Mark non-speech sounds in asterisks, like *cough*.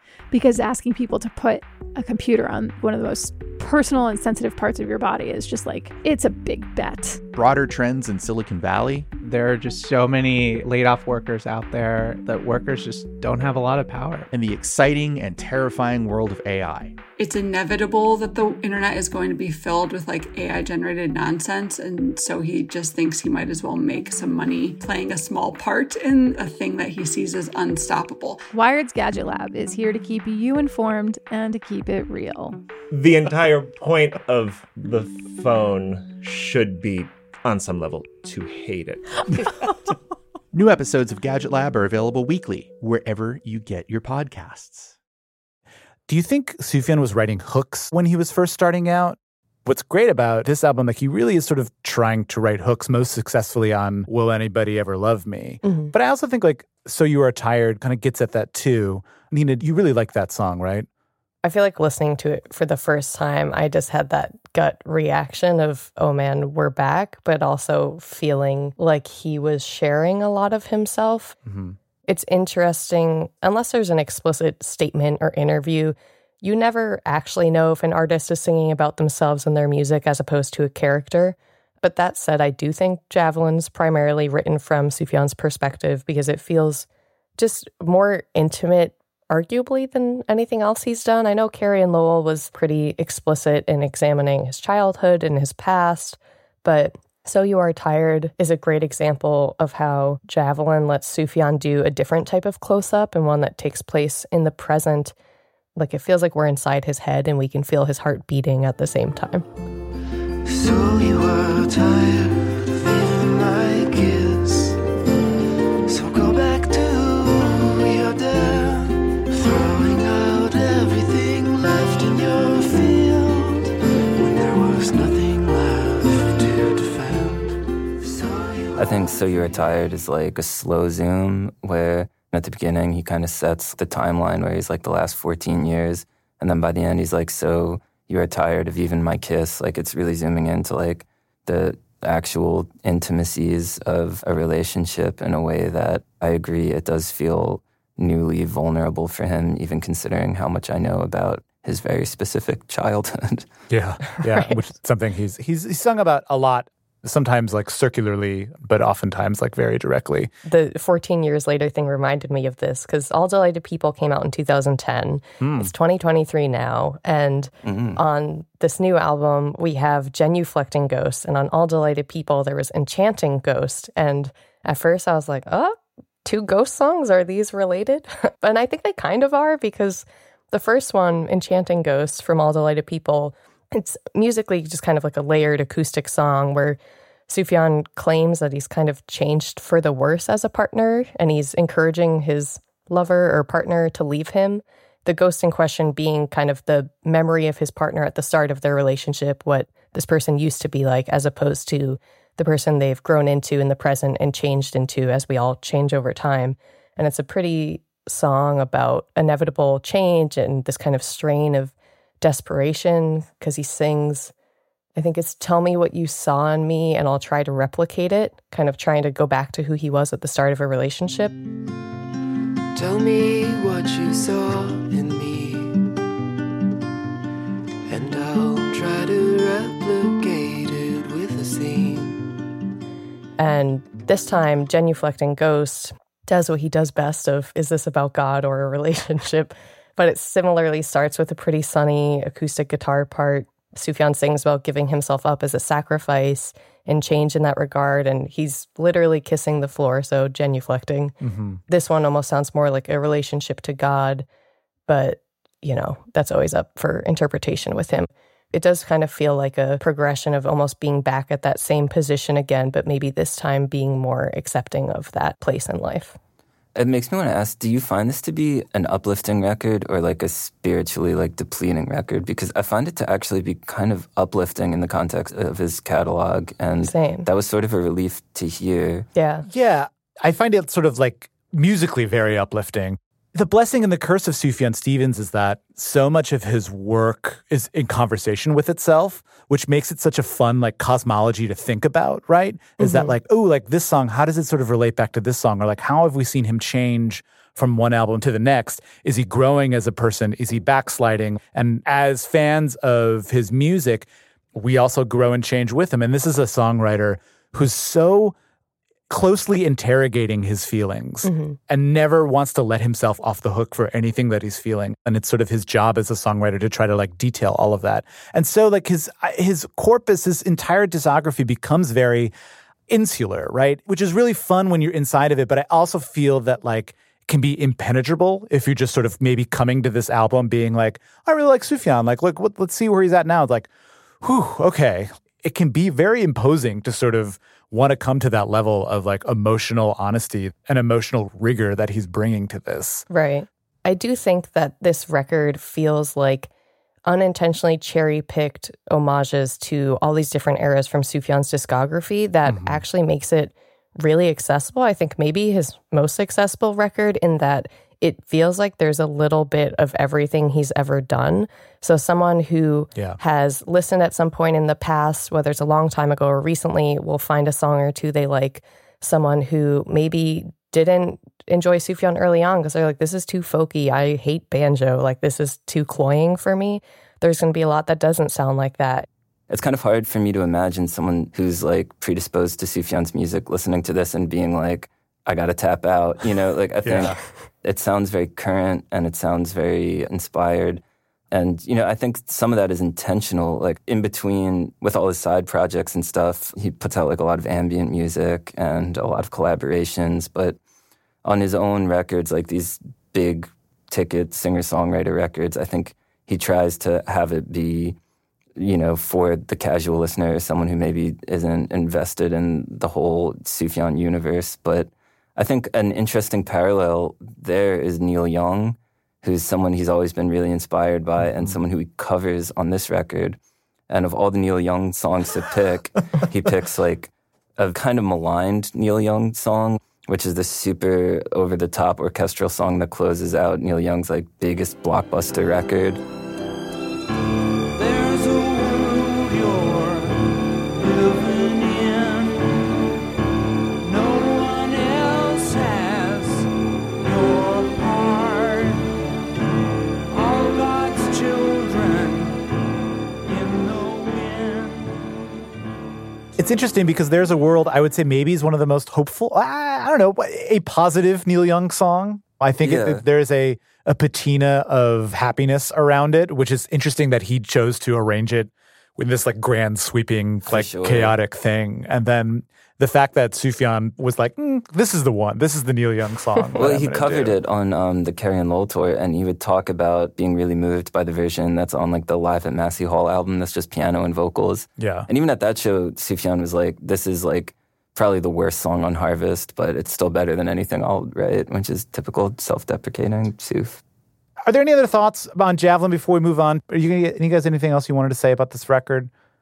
because asking people to put a computer on one of the most personal and sensitive parts of your body is just like it's a big bet. Broader trends in Silicon Valley. There are just so many laid off workers out there that workers just don't have a lot of power. and the exciting and terrifying world of AI. it's inevitable that the internet is going to be filled with like AI generated nonsense. And so he just thinks he might as well make some money playing a small part in a thing that he sees as unstoppable. Wired's Gadget Lab is here to keep you informed and to keep it real. The entire point of the phone should be, on some level, to hate it. *laughs* New episodes of Gadget Lab are available weekly wherever you get your podcasts. Do you think Sufjan was writing hooks when he was first starting out? What's great about this album, like he really is sort of trying to write hooks most successfully on Will Anybody Ever Love Me? Mhm. But I also think like So You Are Tired kind of gets at that too. Nina, you really like that song, right? I feel like listening to it for the first time, I just had that gut reaction of, oh man, we're back, but also feeling like he was sharing a lot of himself. Mm-hmm. It's interesting, unless there's an explicit statement or interview, you never actually know if an artist is singing about themselves and their music as opposed to a character. But that said, I do think Javelin's primarily written from Sufjan's perspective because it feels just more intimate, arguably, than anything else he's done. I know Carrie and Lowell was pretty explicit in examining his childhood and his past, but So You Are Tired is a great example of how Javelin lets Sufjan do a different type of close up and one that takes place in the present. Like it feels like we're inside his head and we can feel his heart beating at the same time. So you are tired I think So You're Tired is like a slow zoom where at the beginning he kind of sets the timeline where he's like the last 14 years. And then by the end, he's like, So you are tired of even my kiss. Like it's really zooming into like the actual intimacies of a relationship in a way that I agree it does feel newly vulnerable for him, even considering how much I know about his very specific *laughs* childhood. Yeah, yeah, Right. *laughs* which is something he's he's he's sung about a lot. Sometimes like circularly, but oftentimes like very directly. The 14 years later thing reminded me of this because All Delighted People came out in 2010. Hmm. It's 2023 now. And Mhm. on this new album, we have Genuflecting Ghost. And on All Delighted People, there was Enchanting Ghost. And at first I was like, oh, two ghost songs? Are these related? *laughs* and I think they kind of are because the first one, Enchanting Ghost from All Delighted People, it's musically just kind of like a layered acoustic song where Sufjan claims that he's kind of changed for the worse as a partner and he's encouraging his lover or partner to leave him. The ghost in question being kind of the memory of his partner at the start of their relationship, what this person used to be like, as opposed to the person they've grown into in the present and changed into as we all change over time. And it's a pretty song about inevitable change and this kind of strain of desperation because he sings I think it's tell me what you saw in me and I'll try to replicate it, kind of trying to go back to who he was at the start of a relationship. Tell me what you saw in me, and I'll try to replicate it with a scene. And this time, Genuflecting Ghost does what he does best of is this about God or a relationship? But it similarly starts with a pretty sunny acoustic guitar part. Sufjan sings about giving himself up as a sacrifice and change in that regard. And he's literally kissing the floor, so genuflecting. Mm-hmm. This one almost sounds more like a relationship to God, but you know, that's always up for interpretation with him. It does kind of feel like a progression of almost being back at that same position again, but maybe this time being more accepting of that place in life. It makes me want to ask, do you find this to be an uplifting record or like a spiritually like depleting record? Because I find it to actually be kind of uplifting in the context of his catalog. And Same. that was sort of a relief to hear. Yeah. Yeah, I find it sort of like musically very uplifting. The blessing and the curse of Sufjan Stevens is that so much of his work is in conversation with itself, which makes it such a fun like cosmology to think about, right? Is that Mhm. like, oh, like this song, how does it sort of relate back to this song? Or like how have we seen him change from one album to the next? Is he growing as a person? Is he backsliding? And as fans of his music, we also grow and change with him. And this is a songwriter who's so closely interrogating his feelings mm-hmm. and never wants to let himself off the hook for anything that he's feeling. And it's sort of his job as a songwriter to try to like detail all of that. And so like his his corpus his entire discography becomes very insular right? Which is really fun when you're inside of it but i also feel that like can be impenetrable if you're just sort of maybe coming to this album being like i really like sufjan. Like look what, let's see where he's at now. It's like whew okay. It can be very imposing to sort of want to come to that level of like emotional honesty and emotional rigor that he's bringing to this. Right. I do think that this record feels like unintentionally cherry picked homages to all these different eras from Sufjan's discography that mm-hmm. actually makes it really accessible. I think maybe his most accessible record in that it feels like there's a little bit of everything he's ever done. So someone who Yeah. has listened at some point in the past, whether it's a long time ago or recently, will find a song or two they like. Someone who maybe didn't enjoy Sufjan early on because they're like, this is too folky. I hate banjo. Like, this is too cloying for me. There's going to be a lot that doesn't sound like that. It's kind of hard for me to imagine someone who's like predisposed to Sufjan's music listening to this and being like, I gotta tap out. You know, like I think Yeah. It sounds very current and it sounds very inspired. And, you know, I think some of that is intentional. Like in between with all his side projects and stuff, he puts out like a lot of ambient music and a lot of collaborations. But on his own records, like these big ticket singer songwriter records, I think he tries to have it be you know, for the casual listener, someone who maybe isn't invested in the whole Sufjan universe. But I think an interesting parallel there is Neil Young, who's someone he's always been really inspired by and mm-hmm. someone who he covers on this record. And of all the Neil Young songs to pick, he *laughs* picks like a kind of maligned Neil Young song, which is the super over the top orchestral song that closes out Neil Young's like biggest blockbuster record. It's interesting because there's a world I would say maybe is one of the most hopeful. I, I don't know, a positive Neil Young song. I think it- there's a a patina of happiness around it, which is interesting that he chose to arrange it with this like grand sweeping like sure. chaotic thing, and then the fact that Sufjan was like, "Mm, "This is the one. This is the Neil Young song." Well, I'm he covered do." it on um, the Carrie and Lowell tour, and he would talk about being really moved by the version that's on like the Live at Massey Hall album that's just piano and vocals. Yeah. And even at that show, Sufjan was like, "This is like probably the worst song on Harvest, but it's still better than anything I'll write," which is typical self-deprecating Suf. Are there any other thoughts on Javelin before we move on? Are you get any guys anything else you wanted to say about this record?